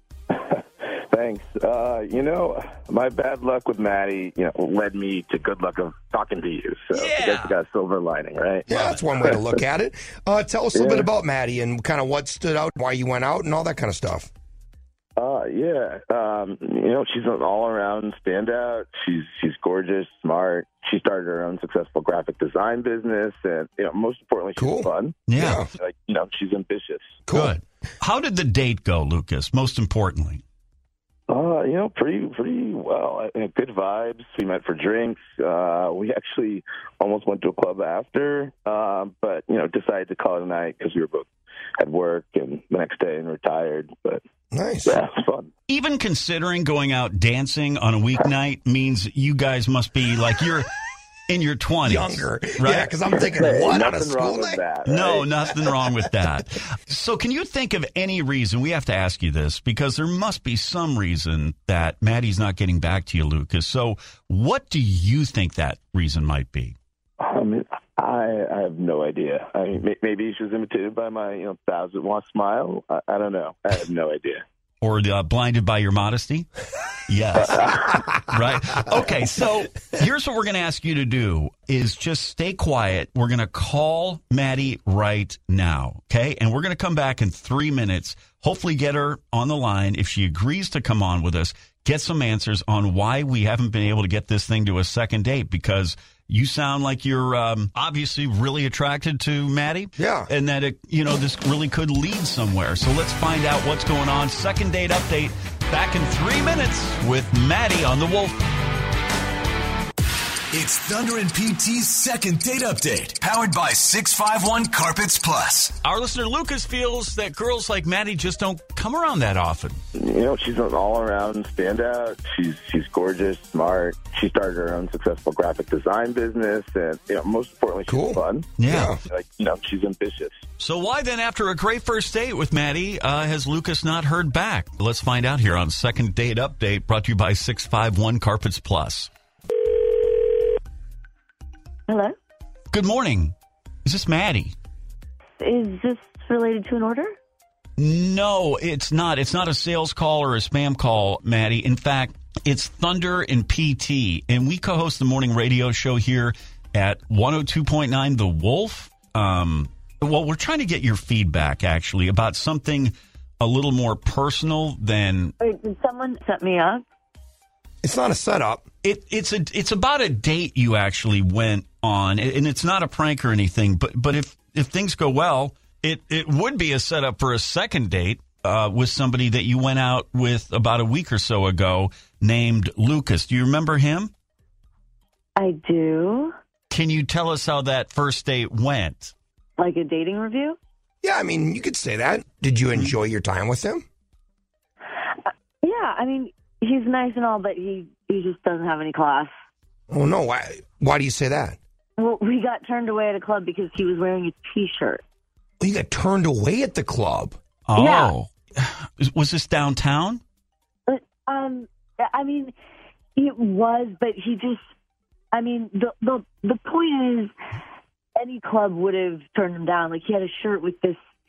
Thanks. Uh, you know, my bad luck with Maddie, you know, led me to good luck of talking to you. Yeah. So I guess I got a silver lining, right? Yeah, that's one way to look at it. Uh, tell us a little bit about Maddie and kind of what stood out, why you went out, and all that kind of stuff. Uh, yeah. Um, you know, she's an all-around standout. She's she's gorgeous, smart. She started her own successful graphic design business, and you know, most importantly, she's Cool. fun. Like you know, she's ambitious. cool. Good. How did the date go, Lucas? Most importantly, Uh, you know, pretty pretty well. I- I- Good vibes. We met for drinks. Uh, we actually almost went to a club after, um, but you know, decided to call it a night because we were both at work and the next day and retired. But Nice. yeah, it was fun. even considering going out dancing on a weeknight means you guys must be like you're in your 20s. Younger, Right. Yeah, because I'm thinking, what on a Nothing school wrong with night? that. No, right? nothing wrong with that. So, can you think of any reason? We have to ask you this because there must be some reason that Maddie's not getting back to you, Lucas. So, what do you think that reason might be? I mean, I, I have no idea. I mean, may- maybe she was imitated by my you know thousand watt smile. I, I don't know. I have no idea. Or uh, blinded by your modesty? Yes. right. Okay. So here's what we're going to ask you to do is just stay quiet. We're going to call Maddie right now. Okay. And we're going to come back in three minutes, hopefully get her on the line. If she agrees to come on with us, get some answers on why we haven't been able to get this thing to a second date because you sound like you're um, obviously really attracted to Maddie. Yeah. And that, it, you know, this really could lead somewhere. So let's find out what's going on. Second date update back in three minutes with Maddie on the Wolf. It's Thunder and PT's second date update, powered by 651 Carpets Plus. Our listener Lucas feels that girls like Maddie just don't come around that often. You know, she's an all-around standout. She's she's gorgeous, smart. She started her own successful graphic design business, and you know, most importantly, she's Cool. fun. Yeah. Like you know, she's ambitious. So why then, after a great first date with Maddie, uh, has Lucas not heard back? Let's find out here on Second Date Update, brought to you by 651 Carpets Plus. Hello? Good morning. Is this Maddie? Is this related to an order? No, it's not. It's not a sales call or a spam call, Maddie. In fact, it's Thunder and PT. And we co host the morning radio show here at 102.9 The Wolf. Um, well, we're trying to get your feedback, actually, about something a little more personal than Or did someone set me up? It's not a setup. it, it's a it's about a date you actually went on, and and it's not a prank or anything. But but if if things go well, it it would be a setup for a second date uh, with somebody that you went out with about a week or so ago, named Lucas. Do you remember him? I do. Can you tell us how that first date went? Like a dating review? Yeah, I mean, you could say that. Did you enjoy your time with him? Yeah, I mean, he's nice and all, but he, he just doesn't have any class. Oh no. Why? Why do you say that? Well, we got turned away at a club because he was wearing a t-shirt. Well, you got turned away at the club. Oh, was this downtown? But, um, I mean, it was, but he just, I mean, the, the, the point is any club would have turned him down. Like he had a shirt with this,